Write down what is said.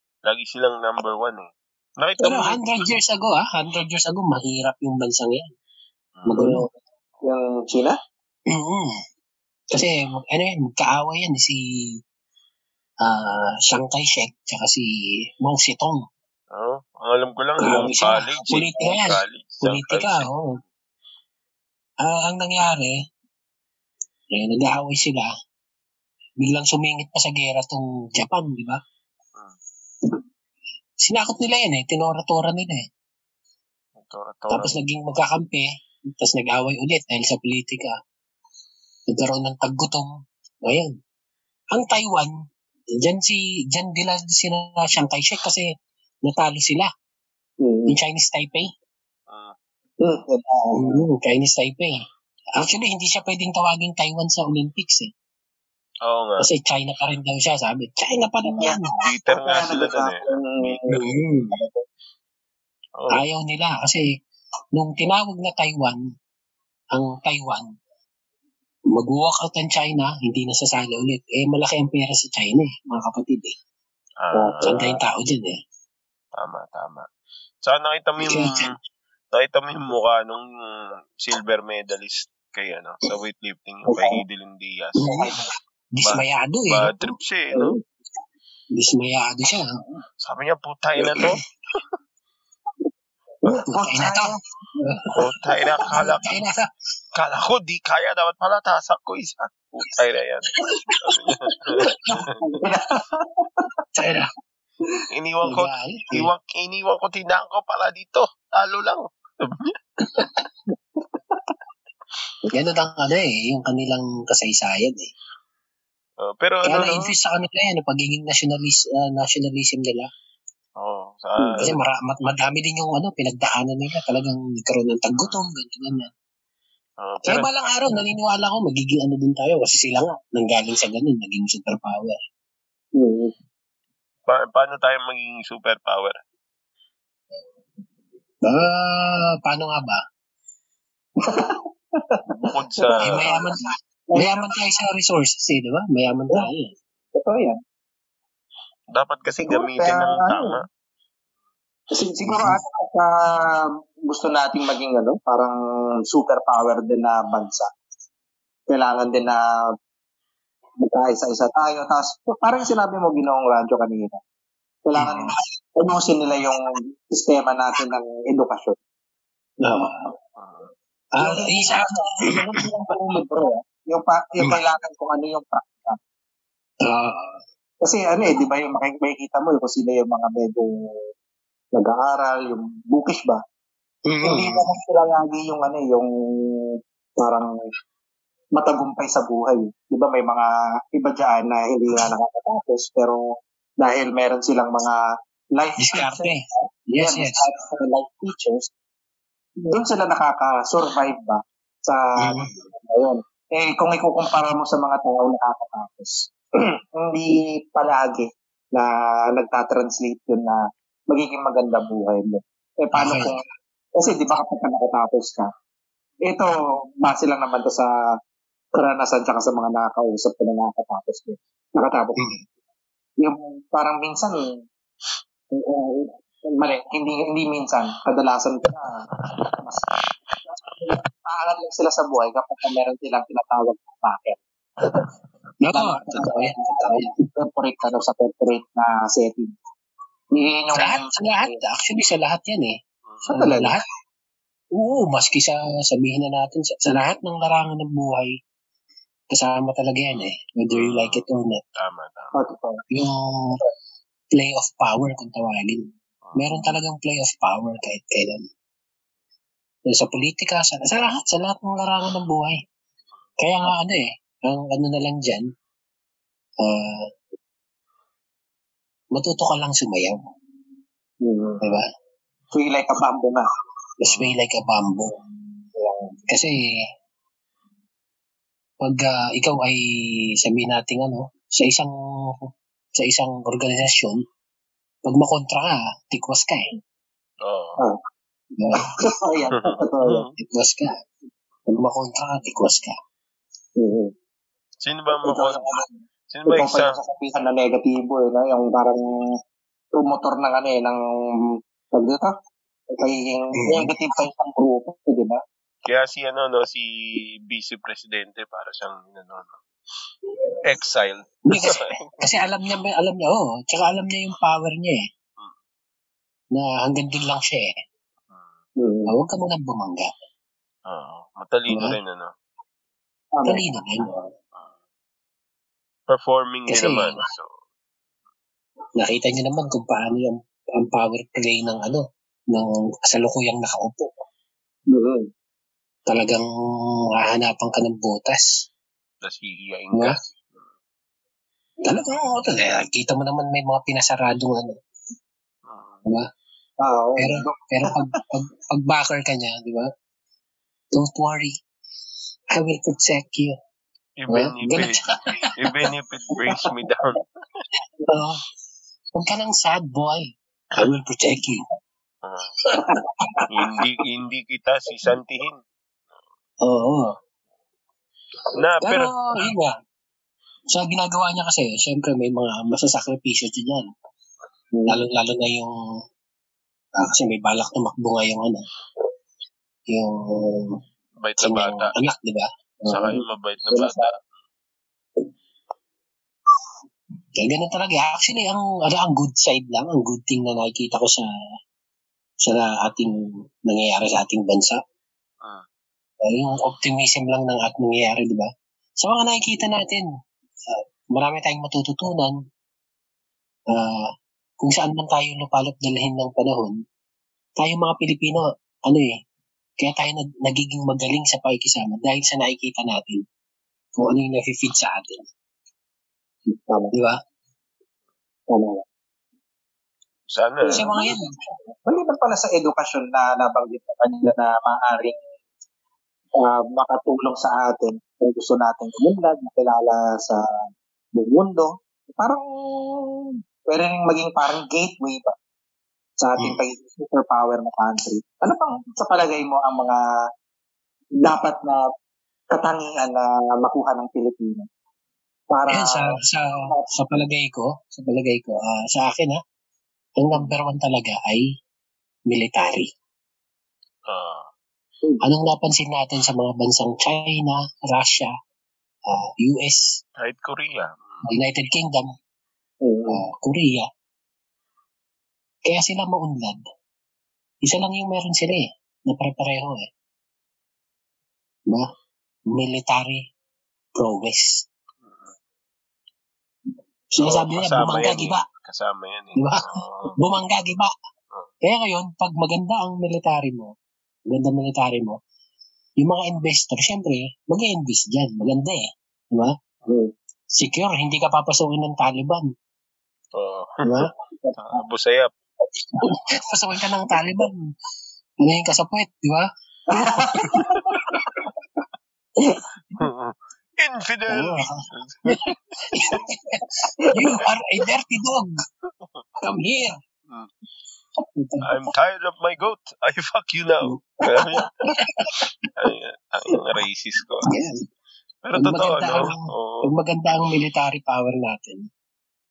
lagi silang number one eh. Nakita mo, Pero 100 years ago ah, 100 years ago mahirap yung bansang yan. Mm. Magulo. yung China. Mm. Kasi mag- ano yan, magkaaway yan si ah Chiang Kai-shek tsaka si Mao Zedong. Oo. ang alam ko lang, yung Isa, college. eh. politika Yung yan. College, sa Politika, college. oo. Ah, ang nangyari, eh, nag-aaway sila. Biglang sumingit pa sa gera tong Japan, di ba? sinakot nila yan eh. Tinora-tora nila eh. Tora-tora. Tapos naging magkakampi. Tapos nag-away ulit dahil sa politika. Nagkaroon ng taggutom. Ayan. Ang Taiwan, dyan si, dyan nila sila Chiang Kai-shek kasi natalo sila. Mm. Yung Chinese Taipei. Ah, Mm. Yan, ah, Mm, Chinese Taipei. Actually, hindi siya pwedeng tawagin Taiwan sa Olympics eh. oo nga. Kasi China pa rin daw siya, sabi. China pa rin yan. Bitter nga sila dun eh. Mm. Mm. Oo. Ayaw nila kasi nung tinawag na Taiwan, ang Taiwan, mag-walk out ang China, hindi na sasali ulit. Eh, malaki ang pera sa China eh, mga kapatid eh. Ah, Sanda yung tao dyan eh. tama, tama. Tsaka nakita mo yung, nakita mo yung mukha nung silver medalist kay ano, sa weightlifting, yung kay Idilin Diaz. Hmm. Mm. Dismayado eh. Bad trip siya eh, no? Dismayado siya. Sabi niya, putay na to. Putay na to. Putay na, kala, Putay na to. kala ko di kaya, dapat pala tasak ko isa. Putay na yan. Sabi niya. Putay na. Iniwan ko, Diba? iwan, iniwan ko, tinaan ko pala dito. Talo lang. Ganun ang ano eh, yung kanilang kasaysayan eh. Oh, pero Kaya ano, no? na-infuse sa kanila eh, ano, pagiging nationalis, ah, nationalism nila. Oo, oh, sa, ah, Kasi mara, ma- madami din yung ano, pinagdaanan nila. Talagang nagkaroon ng taggutom, ganito, ganyan. oo, Kaya oh, pero, balang araw, naniniwala ko, magiging ano din tayo. Kasi sila nga, nanggaling sa ganun, naging superpower. Mm. pa- paano tayo maging superpower? Ah, paano nga ba? Bukod sa, Eh, mayaman tayo. Mayaman tayo sa resources eh, di ba? Mayaman tayo. eh. Totoo yan. dapat kasi Siguro, gamitin kaya ng ano, tama. Kasi siguro ano, pagka gusto nating maging ano, parang superpower din na bansa. Kailangan din na magkaisa-isa tayo. Tapos parang sinabi mo ginoong radyo kanina. Kailangan ubusin nila yung sistema natin ng edukasyon. Ah, Ah, isa, Yung panlibro, eh. yung, pa, yung kailangan kung ano yung pra- ah, Kasi ano eh, di ba yung makik- makikita mo eh, kung sino yung mga medyo nag-aaral, yung bookish ba? Hindi mm, mo kasi sila lagi yung ano eh, yung parang matagumpay sa buhay. Di ba may mga iba dyan na hindi nga nakakatapos pero dahil meron silang mga life diskarte. teachers, Yes, yeah, yes. diskarte, life teachers, doon sila nakaka-survive ba sa Mm. Ayun. Eh, kung ikukumpara mo sa mga tao na nakakatapos, hindi palagi na nagtatranslate yun na magiging maganda buhay mo. Eh, paano Okay. kung, kasi di ba kapag ka nakatapos ka, ito, base lang naman to sa karanasan tsaka sa mga nakakausap ko na nakatapos din. Nakatapos. Mm. Yung parang minsan, eh, eh, mali, hindi, hindi minsan, kadalasan pa, mas, aangat lang sila sa buhay kapag ka meron silang tinatawag na packet. Oo, totoo yan, totoo yan. Corporate ka daw sa corporate na setting. Yun yung Sa lahat, sa lahat, actually sa lahat yan eh. Sa talaga. lahat. Oo, maski sa sabihin na natin, sa, sa lahat ng larangan ng buhay, kasama talaga yan eh. Whether you like it or not. Tama, tama. Oh, totoo. Yung play of power kung tawagin. Meron Ah. talagang play of power kahit kailan. Yung Sa politika, sa, sa lahat, sa lahat ng larangan ng buhay. Kaya nga ano eh, ang ano na lang dyan, ah, matuto ka lang sumayaw. Mm. Diba? Feel like a bamboo na. sway like a bamboo. Kasi, pag ah, ikaw ay, sabihin natin ano, sa isang, sa isang organisasyon, pag makontra ka, tikwas ka eh. Oo. Diba? Totoo yan. Totoo yan. Tikwas ka. Pag makontra ka, tikwas ka. Mm. Sino ba Ano Ikaw ang makon? yung Sino ba Ikaw pa isa? yung sasabihan na negatibo, eh, no? yung parang promotor ng ano eh, ng tag dito, pagiging Mm-hmm. negative pa yung grupo, eh, di ba? Kaya si ano no si Vice Presidente para siyang ano no. Exile. Hindi, kasi, kasi alam niya, alam niya, oh, tsaka alam niya yung power niya eh. Na hanggang din lang siya eh. Mm. Ah, Huwag ka munang bumangga. Hmm. Oo. Matalino Oo. rin ano. Tama. Talino din. Performing din Kasi- naman. So, Nakita niyo naman kung paano yung ang power play ng ano, ng kasalukuyang nakaupo. Oo. Talagang hahanapan ka ng butas. Tapos hihiyain ka. Nga. Talaga, oo, talaga. Kita mo naman may mga pinasaradong ano. Hmm. Di ba? Ah, oo. Pero, pero pag, pag, pag backer ka niya, di ba? Don't worry. I will protect you. Even, Well, if it, even if it brings me down. Oo. Huwag ka ng sad boy. I will protect you. Ah. hindi hindi kita sisantihin. Oo. Na, Pero, Ah, pero, yun nga. Sa ginagawa niya kasi, syempre may mga masasakripisyo siya dyan. Lalo-lalo na yung, ah, kasi may balak tumakbo nga yung ano, yung, mabait na yung bata. anak, di ba? Saka Oo. yung mabait na bata. Kaya ganun talaga. Actually, ang, ano, ang good side lang, ang good thing na nakikita ko sa sa ating nangyayari sa ating bansa. Ah. Eh, yung optimism lang ng at nangyayari, di ba? Sa mga nakikita natin, ah, marami tayong matututunan ah, kung saan man tayo lupalop dalhin ng panahon. Tayo mga Pilipino, ano eh, kaya tayo nag- nagiging magaling sa pakikisama dahil sa nakikita natin kung ano yung nafe-feed sa atin. Tama. Di ba? Tama. Sana, Sa mga yan, eh. Maliban pala sa edukasyon na nabanggit na kanila na maaaring ah, makatulong sa atin kung gusto natin umunlad, makilala sa buong mundo, parang pwede rin maging parang gateway ba sa Hmm. ating pagiging superpower na country. Ano pang sa palagay mo ang mga dapat na katangian na makuha ng Pilipinas? Para Ayan, sa, sa, sa palagay ko, sa palagay ko, ah, sa akin ha, ang number one talaga ay military. ah, Anong napansin natin sa mga bansang China, Russia, ah, US, kahit Korea. hmm, United Kingdom, Oo. ah, Korea, kaya sila maunlad. Isa lang yung meron sila eh, na pare-pareho eh. Diba? Military prowess. Sinasabi nila, kasama bumangga, yan di ba? Eh. Kasama yan eh. Di ba? Oo. bumangga, di ba? Oo. Kaya ngayon, pag maganda ang military mo, maganda ang military mo, yung mga investor, syempre, mag invest dyan. Maganda eh. Di ba? Oo. Hmm. Secure, hindi ka papasukin ng Taliban. Diba? Oo. Di ba? Abu Sayyaf. papasukin ka ng Taliban. Ano yung kasapwet, di ba? Infidel! Oo. you are a dirty dog. Come here. Hmm. I'm tired of my goat. I fuck you now. Ang racist ko. Yan. Pero Ang totoo, maganda no? ang- Oo. Pag maganda ang military power natin,